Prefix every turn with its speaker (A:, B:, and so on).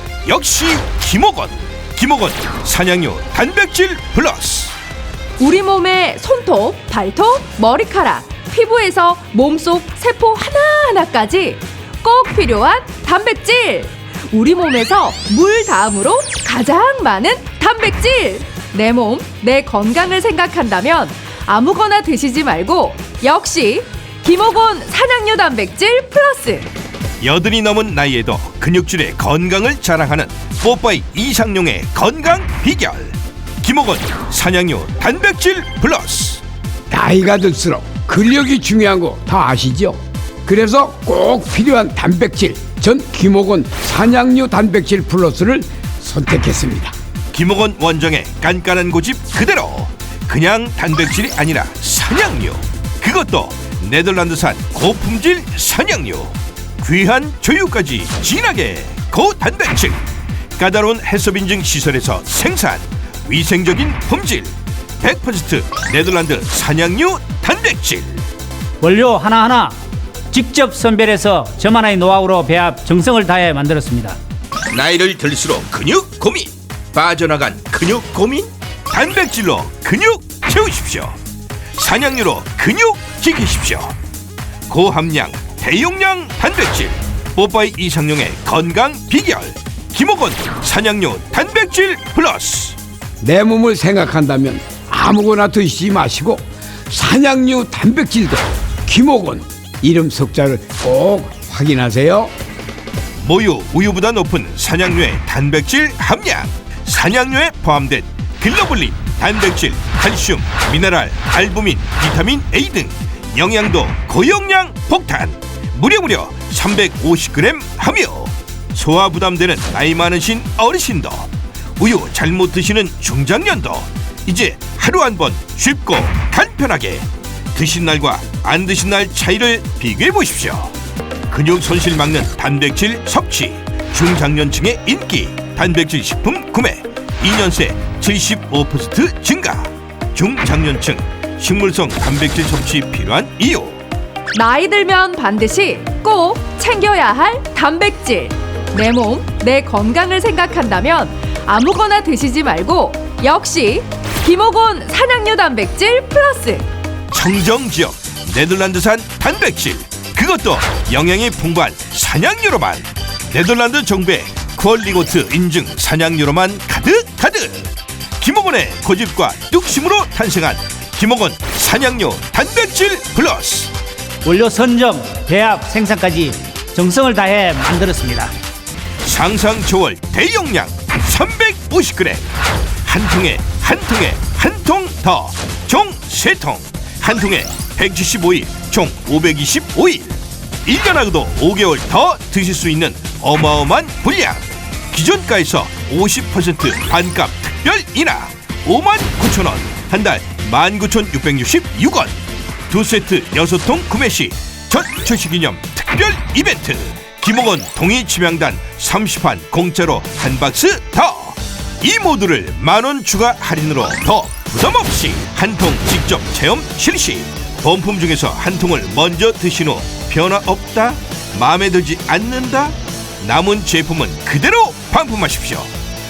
A: 역시 김옥원 김옥원 사냥류 단백질 플러스
B: 우리 몸의 손톱, 발톱, 머리카락, 피부에서 몸속 세포 하나하나까지 꼭 필요한 단백질. 우리 몸에서 물 다음으로 가장 많은 단백질. 내 몸, 내 건강을 생각한다면 아무거나 드시지 말고 역시 김호곤 산양류 단백질 플러스.
A: 여든이 넘은 나이에도 근육질의 건강을 자랑하는 뽀빠이 이상용의 건강 비결 김옥원 사냥류 단백질 플러스
C: 나이가 들수록 근력이 중요한 거 다 아시죠? 그래서 꼭 필요한 단백질 전 김옥원 산양류 단백질 플러스를 선택했습니다.
A: 김옥원 원정의 깐깐한 고집 그대로. 그냥 단백질이 아니라 사냥류. 그것도 네덜란드산 고품질 사냥류. 귀한 조유까지 진하게 고단백질. 까다로운 해썹 인증 시설에서 생산 위생적인 품질. 100% 네덜란드 사냥류 단백질.
D: 원료 하나하나 직접 선별해서 저만의 노하우로 배합 정성을 다해 만들었습니다.
A: 나이를 들수록 근육 고민 빠져나간 근육 고민? 단백질로 근육 채우십시오. 사냥류로 근육 지키십시오. 고함량 대용량 단백질. 뽀빠이 이상용의 건강 비결. 김옥원 사냥류 단백질 플러스.
C: 내 몸을 생각한다면 아무거나 드시지 마시고 산양류 단백질도 김옥원 이름 석자를 꼭 확인하세요.
A: 모유 우유보다 높은 사냥류의 단백질 함량 사냥류에 포함된 글로블린 단백질 칼슘 미네랄 알부민 비타민 A 등 영양도 고용량 폭탄. 무려 무려 350g 함유. 소화 부담되는 나이 많으신 어르신도 우유 잘못 드시는 중장년도 이제 하루 한 번 쉽고 간편하게 드신 날과 안 드신 날 차이를 비교해 보십시오. 근육 손실 막는 단백질 섭취 중장년층의 인기 단백질 식품 구매. 2년 새 75% 증가. 중장년층 식물성 단백질 섭취 필요한 이유.
B: 나이 들면 반드시 꼭 챙겨야 할 단백질. 내 몸, 내 건강을 생각한다면 아무거나 드시지 말고 역시 김호곤 산양류 단백질 플러스.
A: 청정 지역 네덜란드산 단백질. 그것도 영양이 풍부한 사냥류로만. 네덜란드 정부의 퀄리고트 인증 사냥류로만 가득 가득. 김호곤의 고집과 뚝심으로 탄생한 김호곤 사냥류 단백질 플러스.
D: 원료 선정, 배합, 생산까지 정성을 다해 만들었습니다.
A: 상상 초월 대용량 350g 한 통에 한 통에 한 통 더. 총 세 통. 한 통에 175일 총 525일. 1년 하고도 5개월 더 드실 수 있는 어마어마한 분량 기존가에서 50% 반값 특별 인하 5만 9천 원 한 달 19,666원. 두 세트 여섯 통 구매 시전 출시 기념 특별 이벤트. 김홍원 동의 치명단 30판 공짜로 한 박스 더. 이 모두를 만원 추가 할인으로 더 부담 없이 한 통 직접 체험 실시. 본품 중에서 한 통을 먼저 드신 후 변화 없다 마음에 들지 않는다 남은 제품은 그대로 반품하십시오.